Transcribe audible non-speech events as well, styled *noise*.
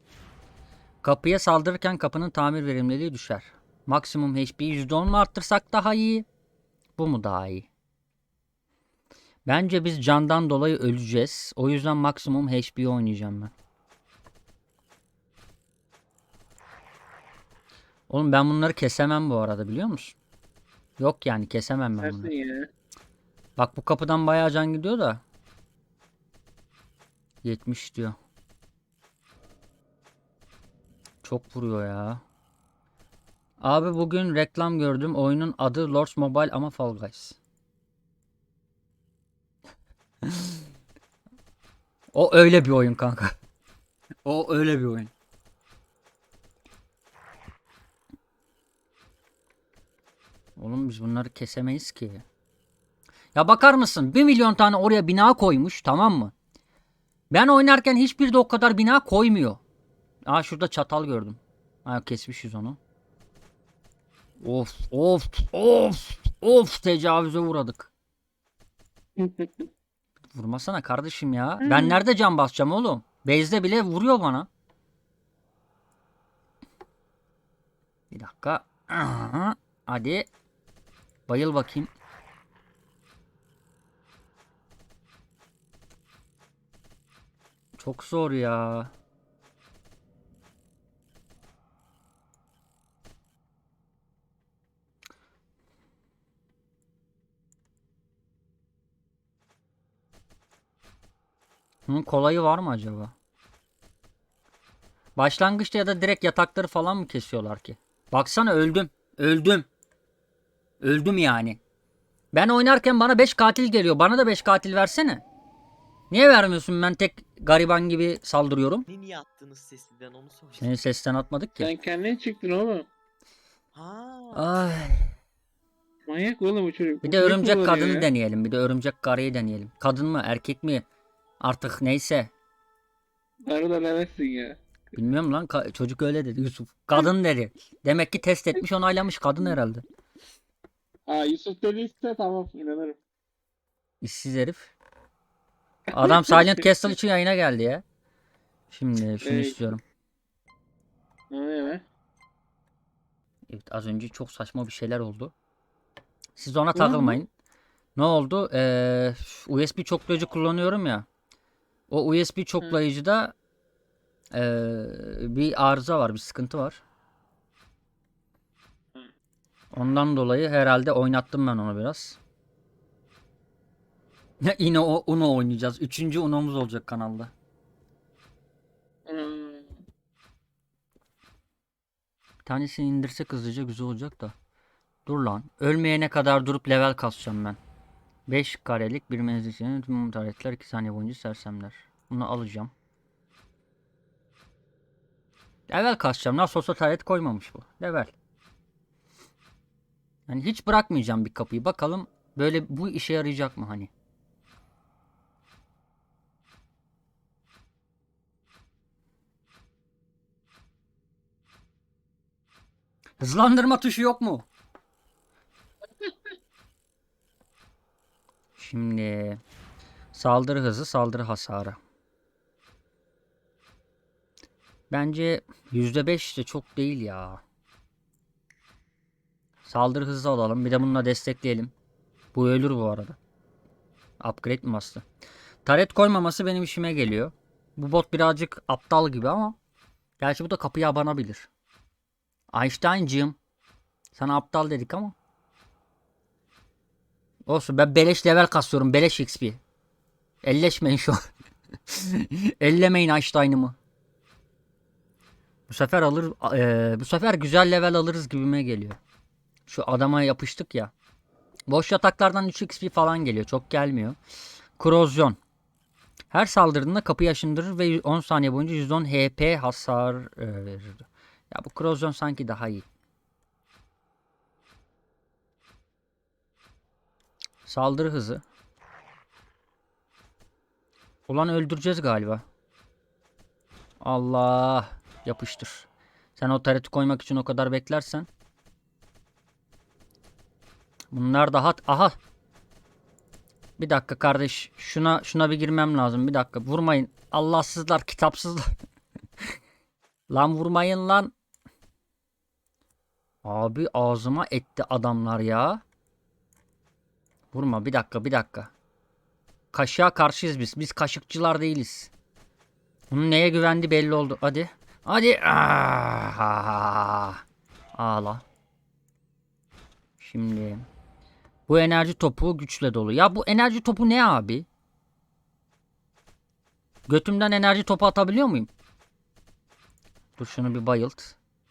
Kapıya saldırırken kapının tamir verimliliği düşer. Maksimum HP'yi %10 mu arttırsak daha iyi? Bu mu daha iyi? Bence biz candan dolayı öleceğiz. O yüzden maksimum HP oynayacağım ben. Oğlum ben bunları kesemem bu arada biliyor musun? Yok yani kesemem ben Dersin bunları. ya. Bak bu kapıdan bayağı can gidiyor da. 70 diyor. Çok vuruyor ya. Abi bugün reklam gördüm. Oyunun adı Lords Mobile ama Fall Guys. *laughs* o öyle bir oyun kanka. *laughs* o öyle bir oyun. Oğlum biz bunları kesemeyiz ki. Ya bakar mısın? 1 milyon tane oraya bina koymuş tamam mı? Ben oynarken hiçbir de o kadar bina koymuyor. Aa şurada çatal gördüm. Ha kesmişiz onu. Of of of of tecavüze uğradık. *laughs* Vurmasana kardeşim ya. Ben nerede can basacağım oğlum? Base'de bile vuruyor bana. Bir dakika. Hadi. Bayıl bakayım. Çok zor ya. Bunun kolayı var mı acaba? Başlangıçta ya da direkt yatakları falan mı kesiyorlar ki? Baksana öldüm. Öldüm. Öldüm yani. Ben oynarken bana 5 katil geliyor. Bana da 5 katil versene. Niye vermiyorsun? Ben tek gariban gibi saldırıyorum. Ne niye attınız sesli'den onu soracağım. Seni sesten atmadık ki. Sen kendin çıktın oğlum. Ha. Ay. Manyak oğlum bu çocuk. Bir de örümcek kadını ya? deneyelim. Bir de örümcek karıyı deneyelim. Kadın mı erkek mi? Artık neyse. Darı da demezsin ya. Bilmiyorum lan. Ka- çocuk öyle dedi Yusuf. Kadın dedi. Demek ki test etmiş onaylamış kadın herhalde. Aa Yusuf dediyse tamam inanırım. İşsiz herif. Adam Silent *laughs* Castle için yayına geldi ya. Şimdi şunu Evet. istiyorum. Ne mi? Evet az önce çok saçma bir şeyler oldu. Siz ona takılmayın. Ne oldu? Ee, USB çoklayıcı kullanıyorum ya. O USB çoklayıcıda ee, bir arıza var, bir sıkıntı var. Ondan dolayı herhalde oynattım ben onu biraz. *laughs* Yine o Uno oynayacağız. Üçüncü Uno'muz olacak kanalda. Hmm. Bir tanesini indirsek hızlıca güzel olacak da. Dur lan. Ölmeyene kadar durup level kasacağım ben. 5 karelik bir menzil için tüm taretler 2 saniye boyunca sersemler. Bunu alacağım. Level kasacağım. Nasıl olsa taret koymamış bu. Level. Yani hiç bırakmayacağım bir kapıyı. Bakalım böyle bu işe yarayacak mı hani? Hızlandırma tuşu yok mu? Şimdi saldırı hızı, saldırı hasarı. Bence %5 de çok değil ya. Saldırı hızı alalım. Bir de bununla destekleyelim. Bu ölür bu arada. Upgrade mi bastı? Taret koymaması benim işime geliyor. Bu bot birazcık aptal gibi ama. Gerçi bu da kapıyı abanabilir. Einstein'cığım. Sana aptal dedik ama. Olsun ben beleş level kasıyorum. Beleş XP. Elleşmeyin şu an. *laughs* Ellemeyin Einstein'ımı. Bu sefer alır eee, bu sefer güzel level alırız gibime geliyor. Şu adama yapıştık ya. Boş yataklardan 3 XP falan geliyor. Çok gelmiyor. Korozyon. Her saldırdığında kapıyı aşındırır ve 10 saniye boyunca 110 HP hasar verir. Ya bu korozyon sanki daha iyi. Saldırı hızı. Ulan öldüreceğiz galiba. Allah. Yapıştır. Sen o tareti koymak için o kadar beklersen. Bunlar daha... Aha. Bir dakika kardeş. Şuna şuna bir girmem lazım. Bir dakika. Vurmayın. Allahsızlar, kitapsızlar. *laughs* lan vurmayın lan. Abi ağzıma etti adamlar ya. Vurma bir dakika bir dakika. Kaşığa karşıyız biz. Biz kaşıkçılar değiliz. Bunun neye güvendi belli oldu. Hadi. Hadi. Ah. Ağla. Şimdi. Bu enerji topu güçle dolu. Ya bu enerji topu ne abi? Götümden enerji topu atabiliyor muyum? Dur şunu bir bayılt.